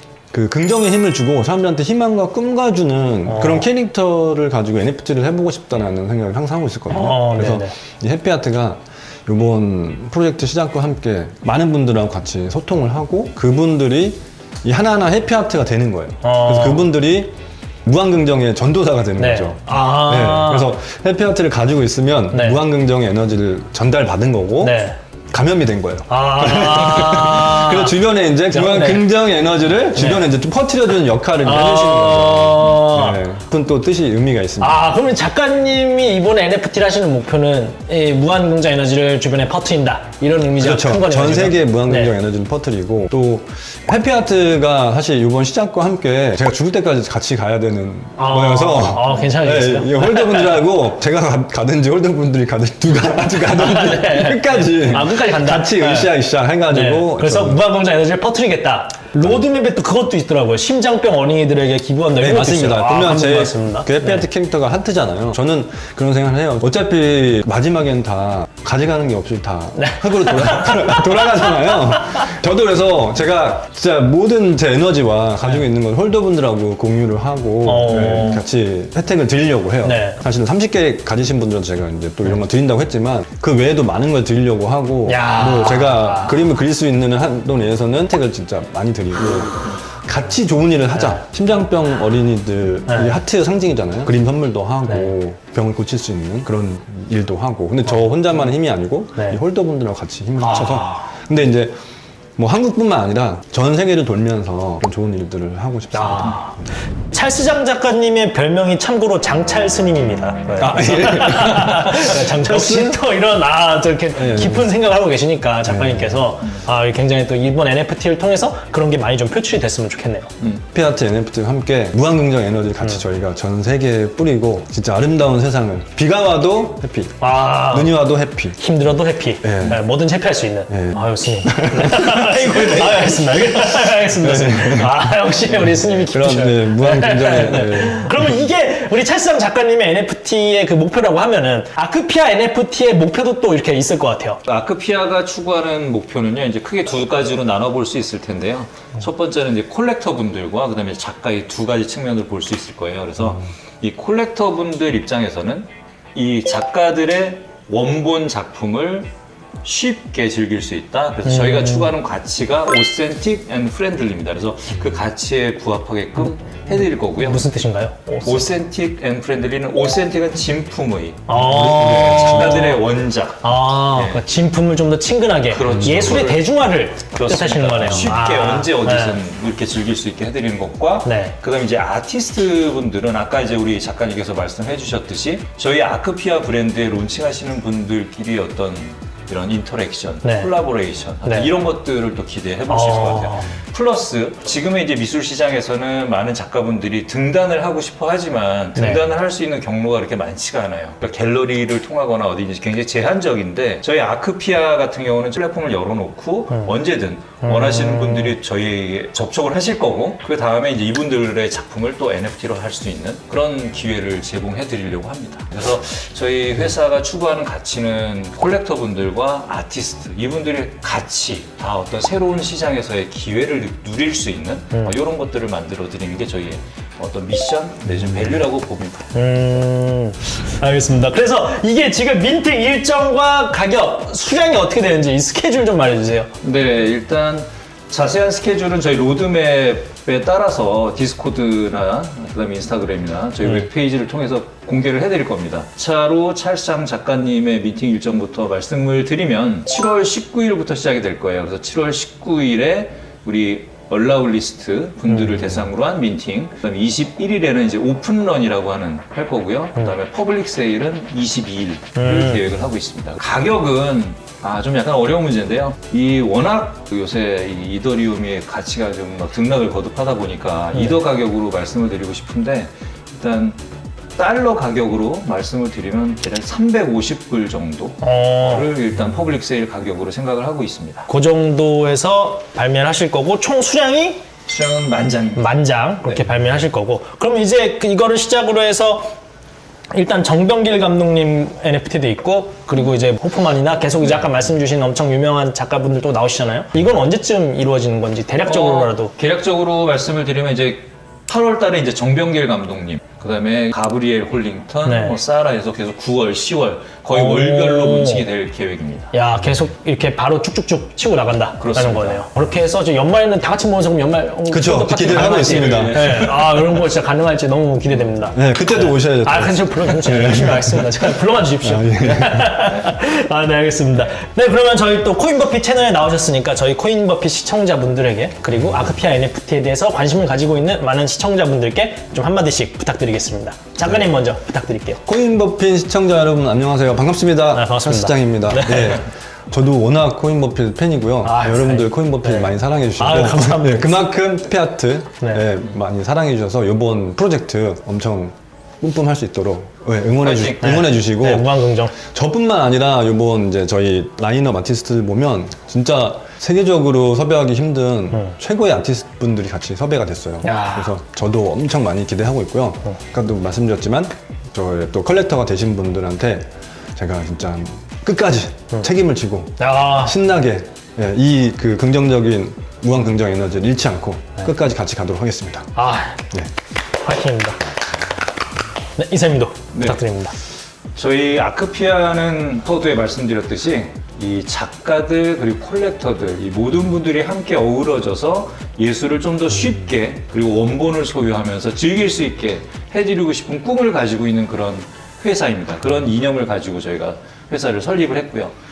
그 긍정의 힘을 주고 사람들한테 희망과 꿈과 주는 어. 그런 캐릭터를 가지고 NFT를 해보고 싶다는 생각을 항상 하고 있었거든요. 어, 그래서 네네. 이 해피아트가 이번 프로젝트 시작과 함께 많은 분들하고 같이 소통을 하고 그분들이 이 하나하나 해피아트가 되는 거예요. 어. 그래서 그분들이 무한긍정의 전도사가 되는 네. 거죠. 아. 네, 그래서 해피아트를 가지고 있으면 네. 무한긍정의 에너지를 전달받은 거고 네. 감염이 된 거예요. 아. 그래서 주변에 이제 자, 그런 네. 긍정 에너지를 주변에 이제 좀 퍼뜨려주는 역할을 이제 해주시는 아. 거죠. 네. 그건 또 뜻이 의미가 있습니다. 아, 그러면 작가님이 이번에 NFT를 하시는 목표는 이 무한긍정 에너지를 주변에 퍼트린다. 이런 의미가 그렇죠. 거네요. 전 지금. 세계에 무한긍정 네. 에너지를 퍼뜨리고 또 해피아트가 사실 이번 시작과 함께 제가 죽을 때까지 같이 가야 되는 아, 거여서 아, 괜찮으시겠어요? 네, 이 홀더분들하고 제가 가- 가든지 홀더분들이 가든지 누가 가든지 네. 끝까지 아, 끝까지 간다? 같이 네. 으쌰으쌰 해가지고 네. 그래서 좀- 무한긍정 에너지를 퍼트리겠다. 로드맵에 또 그것도 있더라고요. 심장병 어린이들에게 기부한다. 네, 이런 것도 맞습니다. 있어요. 아, 한번 제 봤습니다. 그 해피아트 캐릭터가 하트잖아요. 저는 그런 생각을 해요. 어차피 마지막엔 다 가져가는 게 없이 다 네. 흙으로 돌아, 돌아가잖아요. 저도 그래서 제가 진짜 모든 제 에너지와 가지고 있는 걸 홀더분들하고 공유를 하고 네. 어. 네, 같이 혜택을 드리려고 해요. 네. 사실은 30개 가지신 분들은 제가 이제 또 이런 거 드린다고 했지만 그 외에도 많은 걸 드리려고 하고 야. 뭐 제가 그림을 그릴 수 있는 한도 내에서는 혜택을 진짜 많이 드리고 같이 좋은 일을 하자. 심장병 어린이들 네. 이 하트의 상징이잖아요. 그림 선물도 하고 네. 병을 고칠 수 있는 그런 일도 하고. 근데 저 혼자만의 힘이 아니고 네. 이 홀더분들하고 같이 힘을 합쳐서. 근데 이제 뭐 한국뿐만 아니라 전 세계를 돌면서 그런 좋은 일들을 하고 싶습니다. 아. 찰스장 작가님의 별명이 참고로 장찰 스님입니다. 네. 아, 예. 장찰 역시 또 이런 아 저렇게 예, 예. 깊은 생각을 하고 계시니까 작가님께서 아 굉장히 또 이번 NFT를 통해서 그런 게 많이 좀 표출이 됐으면 좋겠네요. 피아트 NFT와 함께 무한긍정 에너지를 같이 저희가 전 세계에 뿌리고 진짜 아름다운 세상을 비가 와도 해피, 아 눈이 와도 해피. 힘들어도 해피, 예. 네, 뭐든지 해피할 수 있는. 예. 아유 스님. 아 알겠습니다. 알겠습니다. 스님. 아 역시 우리 스님이 그런 깊으셔요. 네, 무한 긍정의 네. 그러면 이게 우리 찰스장 작가님의 NFT의 그 목표라고 하면은 아크피아 NFT의 목표도 또 이렇게 있을 것 같아요. 아크피아가 추구하는 목표는요, 이제 크게 두 가지로 나눠볼 수 있을 텐데요. 첫 번째는 이제 콜렉터 분들과 그다음에 작가의 두 가지 측면을 볼 수 있을 거예요. 그래서 이 콜렉터 분들 입장에서는 이 작가들의 원본 작품을 쉽게 즐길 수 있다. 그래서 저희가 추구하는 가치가 오센틱 앤 프렌들리입니다. 그래서 그 가치에 부합하게끔 해드릴 거고요. 무슨 뜻인가요? 오센틱 앤 프렌들리는 오센틱은 진품의 아, 작가들의 원작. 아, 네. 그러니까 진품을 좀 더 친근하게 그렇죠. 예술의 그거를- 대중화를 뜻하시는 거네요. 쉽게 아, 언제 어디든 네. 이렇게 즐길 수 있게 해드리는 것과 네. 그다음에 이제 아티스트 분들은 아까 이제 우리 작가님께서 말씀해 주셨듯이 저희 아크피아 브랜드에 론칭하시는 분들끼리 어떤 이런 인터랙션, 네. 콜라보레이션 네. 이런 것들을 또 기대해 볼 수 있을 것 어. 같아요. 플러스 지금의 이제 미술 시장에서는 많은 작가분들이 등단을 하고 싶어 하지만 네. 등단을 할 수 있는 경로가 그렇게 많지가 않아요. 그러니까 갤러리를 통하거나 어디든지 굉장히 제한적인데 저희 아크피아 같은 경우는 플랫폼을 열어놓고 음. 언제든 원하시는 분들이 저희에게 접촉을 하실 거고 그 다음에 이제 이분들의 작품을 또 NFT로 할 수 있는 그런 기회를 제공해 드리려고 합니다. 그래서 저희 회사가 추구하는 가치는 콜렉터 분들과 아티스트 이분들의 가치 다 어떤 새로운 시장에서의 기회를 누릴 수 있는 음. 이런 것들을 만들어 드리는 게 저희의 어떤 미션 내지는 밸류라고 봅니다. 음, 알겠습니다. 그래서 이게 지금 민트 일정과 가격, 수량이 어떻게 되는지 이 스케줄 좀 말해주세요. 네, 일단 자세한 스케줄은 저희 로드맵에 따라서 디스코드나 그다음에 인스타그램이나 저희 웹페이지를 통해서 공개를 해드릴 겁니다. 차로 찰상 작가님의 미팅 일정부터 말씀을 드리면 7월 19일부터 시작이 될 거예요. 그래서 7월 19일에 우리 얼라울 리스트 분들을 대상으로 한 민팅. 그다음에 21일에는 이제 오픈런이라고 하는 할 거고요. 그다음에 퍼블릭 세일은 22일을 계획을 하고 있습니다. 가격은 아, 좀 약간 어려운 문제인데요. 이 워낙 그 요새 이 이더리움의 가치가 좀 막 등락을 거듭하다 보니까 이더 가격으로 말씀을 드리고 싶은데 일단 달러 가격으로 말씀을 드리면 대략 350불 정도를 어, 일단 퍼블릭 세일 가격으로 생각을 하고 있습니다. 그 정도에서 발매를 하실 거고, 총 수량이 수량은 만장입니다. 만장 그렇게 네. 발매하실 거고 그럼 이제 그 이거를 시작으로 해서 일단 정병길 감독님 NFT도 있고 그리고 이제 호프만이나 계속 이제 아까 말씀 주신 엄청 유명한 작가분들도 나오시잖아요. 이건 언제쯤 이루어지는 건지 대략적으로라도 어, 대략적으로 말씀을 드리면 이제 8월 달에 이제 정병길 감독님, 그 다음에 가브리엘 홀링턴, 네. 뭐 사라에서 계속 9월, 10월 거의 오. 월별로 론칭이 될 계획입니다. 야 계속 이렇게 바로 쭉쭉쭉 치고 나간다라는 그렇습니다. 거네요. 그렇게 해서 이제 연말에는 다 같이 모여서 그럼 연말 어, 그쵸. 파티 기대를 하고. 있습니다. 네. 아 이런 거 진짜 가능할지 너무 기대됩니다. 네, 그때도 오셔야죠. 아, 그래서 불러주세요. 열심히 하겠습니다. 제가 불러만 주십시오. 아, 예. 아, 네, 알겠습니다. 네, 그러면 저희 또 코인버핏 채널에 나오셨으니까 저희 코인버핏 시청자분들에게 그리고 아크피아 NFT에 대해서 관심을 가지고 있는 많은 시청자분들께 좀 한마디씩 부탁드리겠습니다. 작가님 먼저 부탁드릴게요. 코인버핏 시청자 여러분 안녕하세요. 반갑습니다. 네, 반갑습니다. 시장입니다. 네. 네. 저도 워낙 코인버핏 팬이고요. 아, 여러분들 네. 코인버핏 네. 많이 사랑해 주시고 아유, 감사합니다. 네, 그만큼 피아트 네. 네, 많이 사랑해 주셔서 이번 프로젝트 엄청 뿜뿜 할 수 있도록 네, 응원해, 주. 응원해 주시고 네, 무한긍정. 저뿐만 아니라 이번 이제 저희 라인업 아티스트들 보면 진짜 세계적으로 섭외하기 힘든 최고의 아티스트 분들이 같이 섭외가 됐어요. 야. 그래서 저도 엄청 많이 기대하고 있고요. 아까도 말씀드렸지만 저또 컬렉터가 되신 분들한테 제가 진짜 끝까지 책임을 지고 야, 신나게 예, 이그 긍정적인 무한 긍정 에너지를 잃지 않고 끝까지 같이 가도록 하겠습니다. 아, 네. 화이팅입니다. 네, 이사님도 부탁드립니다. 저희 아크피아는 서두에 말씀드렸듯이 이 작가들 그리고 콜렉터들 이 모든 분들이 함께 어우러져서 예술을 좀 더 쉽게 그리고 원본을 소유하면서 즐길 수 있게 해드리고 싶은 꿈을 가지고 있는 그런 회사입니다. 그런 이념을 가지고 저희가 회사를 설립을 했고요.